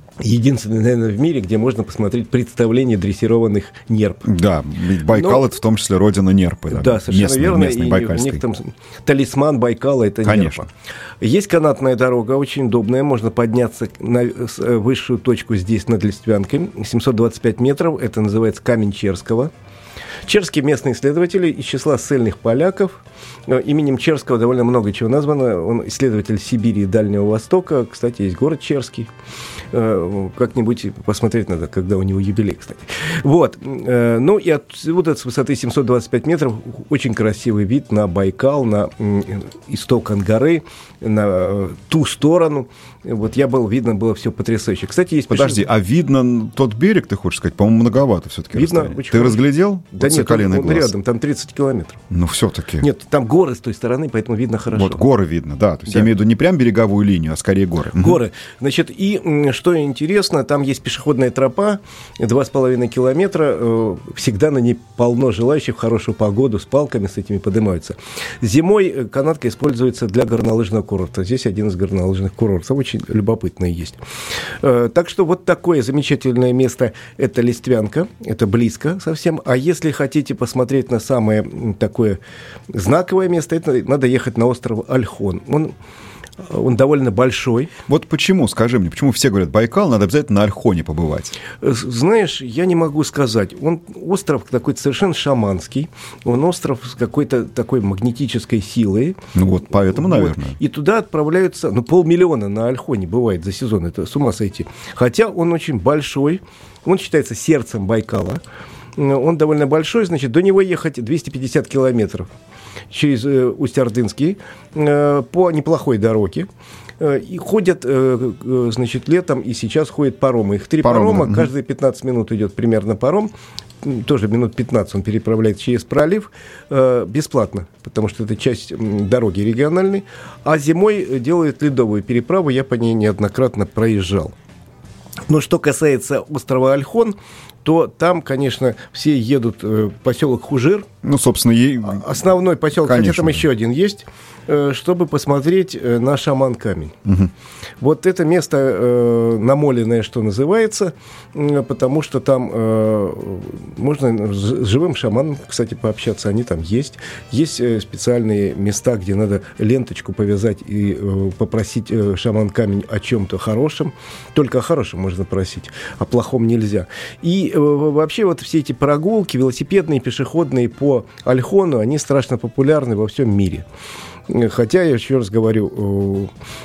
единственный, наверное, в мире, где можно посмотреть представление дрессированных нерп. Да, ведь Байкал Но, это в том числе родина нерпы. Да, да совершенно местной, верно. Местной, и у них там талисман Байкала это Конечно. нерпа. Есть канатная дорога, очень удобная, можно подняться на э, высшую точку здесь над Листвянкой, 725 метров, это называется Камень Черского. Черские местные исследователи из числа ссыльных поляков. Э, именем Черского довольно много чего названо. Он исследователь Сибири и Дальнего Востока. Кстати, есть город Черский. Э, как-нибудь посмотреть надо, когда у него юбилей, кстати. Вот. Э, ну и отсюда с высоты 725 метров очень красивый вид на Байкал, на исток Ангары, на ту сторону. Вот я был, видно было все потрясающе. Кстати, есть... Подожди, а видно тот берег, ты хочешь сказать? По-моему, многовато все-таки Видно Ты хорошо. разглядел? Да вот нет, он, он рядом, там 30 километров. Ну, все-таки. Нет, там горы с той стороны, поэтому видно хорошо. Вот горы видно, да. То есть да. я имею в виду не прям береговую линию, а скорее горы. Горы. Значит, и что интересно, там есть пешеходная тропа, 2,5 километра. Э, всегда на ней полно желающих в хорошую погоду, с палками с этими поднимаются. Зимой э, канатка используется для горнолыжного курорта. Здесь один из горнолыжных курортов. Очень любопытно есть. Э, так что вот такое замечательное место – это Листвянка. Это близко совсем. А если хотите посмотреть на самое такое знаковое место, это надо ехать на остров Альхон. Он Он довольно большой. Вот почему, скажи мне, почему все говорят, Байкал, надо обязательно на Альхоне побывать? Знаешь, я не могу сказать. Он остров такой совершенно шаманский. Он остров с какой-то такой магнетической силой. Ну вот, поэтому, вот. наверное. И туда отправляются, ну, полмиллиона на Альхоне бывает за сезон. Это с ума сойти. Хотя он очень большой. Он считается сердцем Байкала. Он довольно большой, значит, до него ехать 250 километров через э, Усть-Ордынский э, по неплохой дороге. Э, и ходят, значит, летом и сейчас ходят паромы. Их три парома, парома да. каждые 15 минут идет примерно паром. Тоже минут 15 он переправляет через пролив бесплатно, потому что это часть дороги региональной. А зимой делают ледовую переправу, я по ней неоднократно проезжал. Но что касается острова Альхон, то там, конечно, все едут э, поселок Хужир. Ну, собственно, ей... Основной поселок, конечно. хотя там еще один есть. Э, чтобы посмотреть э, на шаман-камень. Угу. Вот это место э, намоленное, что называется, потому что там можно с живым шаманом, кстати, пообщаться, они там есть. Есть специальные места, где надо ленточку повязать и попросить шаман-камень о чем-то хорошем. Только о хорошем можно просить, о плохом нельзя. И вообще вот все эти прогулки, велосипедные, пешеходные по Альхону, они страшно популярны во всем мире. Хотя, я еще раз говорю,